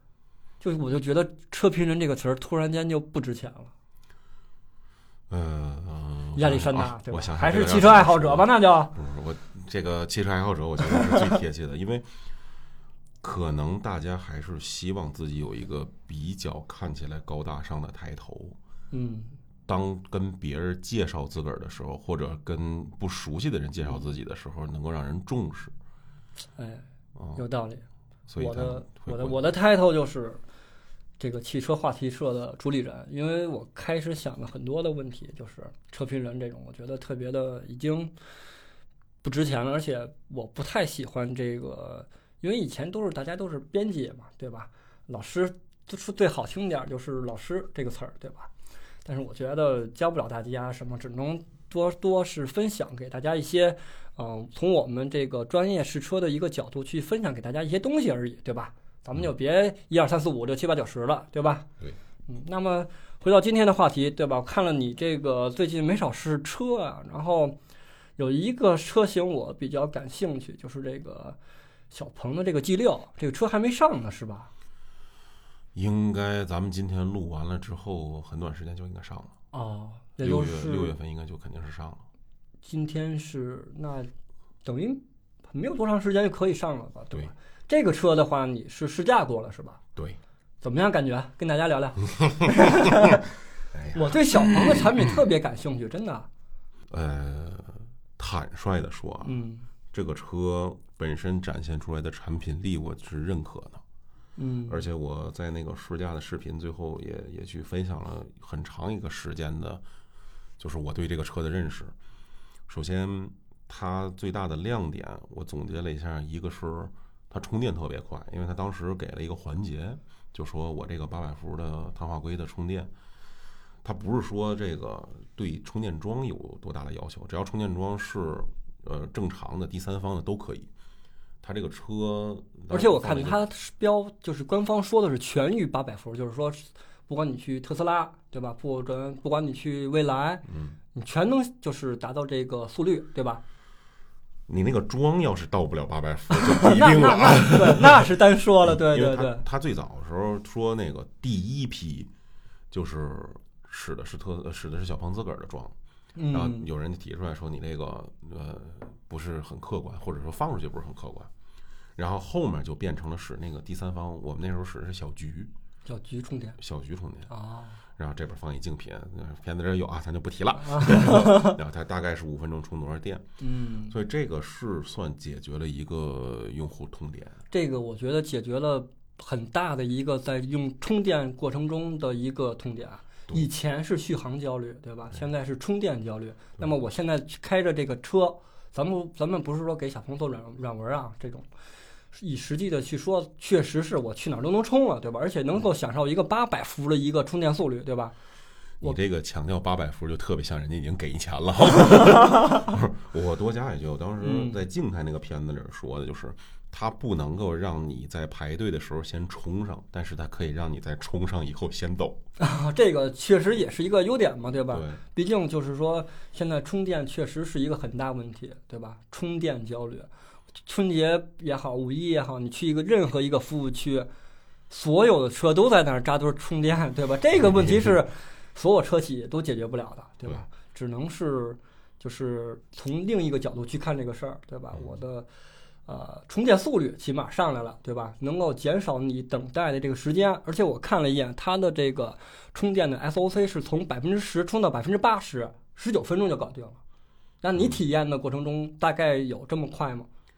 就是我就觉得“车评人”这个词儿突然间就不值钱了。呃，呃亚历山大，啊对吧？我想想还这是个汽要车怎么爱好者说吧？那就不是我这个汽车爱好者，我觉得是最贴切的，因为可能大家还是希望自己有一个比较看起来高大上的抬头。嗯当跟别人介绍自个儿的时候，或者跟不熟悉的人介绍自己的时候，能够让人重视。哎，嗯，有道理。所以我他的会我的会我的 title 就是这个汽车话题社的主理人，因为我开始想了很多的问题，就是车评人这种，我觉得特别的已经不值钱了，而且我不太喜欢这个，因为以前都是大家都是编辑嘛，对吧？老师就说最好听点儿就是“老师”这个词儿，对吧？但是我觉得教不了大家什么，只能多多是分享给大家一些嗯，从我们这个专业试车的一个角度去分享给大家一些东西而已，对吧？咱们就别一二三四五六七八九十了，对吧？对，嗯，那么回到今天的话题，对吧？我看了你这个最近没少试车啊，然后有一个车型我比较感兴趣，就是这个小鹏的这个 G 六，这个车还没上呢，是吧？应该咱们今天录完了之后，很短时间就应该上了。哦，也六就月六月是份应该就肯定是上了。今天是那等于没有多长时间就可以上了吧？对吧对？这个车的话，你是试驾过了是吧？对，怎么样感觉？跟大家聊聊。 哎呀，我对小鹏的产品特别感兴趣，真的。啊呃，坦率的说啊，嗯这个车本身展现出来的产品力我是认可的，嗯，而且我在那个试驾的视频最后也也去分享了很长一个时间的，就是我对这个车的认识。首先，它最大的亮点我总结了一下，一个是它充电特别快，因为它当时给了一个环节，就说我这个八百伏的碳化硅的充电，它不是说这个对充电桩有多大的要求，只要充电桩是呃正常的第三方的都可以。它这个车，而且我放了看一个它是标就是官方说的是全域八百伏，就是说是不管你去特斯拉对吧，不准不管你去蔚来，嗯。你全能就是达到这个速率对吧？你那个桩要是到不了八百 伏，就不一定那了。那那对，那是单说了，对 因对为他对，他最早的时候说那个第一批就是使的是特呃使的是小鹏自个儿的桩，然后嗯有人提出来说你这个呃不是很客观，或者说放出去不是很客观。然后后面就变成了使那个第三方，我们那时候使的是小桔，叫局充电小桔充电，啊，然后这边放一竞品，呃片子这儿有啊，咱就不提了。 然后它 大概是五分钟充多少电，嗯，所以这个是算解决了一个用户痛点。这个我觉得解决了很大的一个在用充电过程中的一个痛点啊。对以前是续航焦虑，对吧？现在是充电焦虑。那么我现在开着这个车，咱们咱们不是说给小鹏做软软文啊，这种以实际的去说，确实是我去哪儿都能充了，对吧？而且能够享受一个八百伏的一个充电速率，对吧？你我这个强调八百伏就特别像人家已经给你钱了。 我多加一句，我当时嗯在静态那个片子里说的就是，它不能够让你在排队的时候先冲上，但是它可以让你在冲上以后先走。啊，这个确实也是一个优点嘛，对吧？对，毕竟就是说，现在充电确实是一个很大问题，对吧？充电焦虑，春节也好，五一也好，你去一个任何一个服务区，所有的车都在那儿扎堆儿充电，对吧？这个问题是所有车企都解决不了的，对吧？只能是就是从另一个角度去看这个事儿，对吧？嗯我的。呃，充电速率起码上来了，对吧？能够减少你等待的这个时间，而且我看了一眼它的这个充电的 SOC 是从百分之十充到百分之八十，十九分钟就搞定了。那嗯你体验的过程中大概有这么快吗？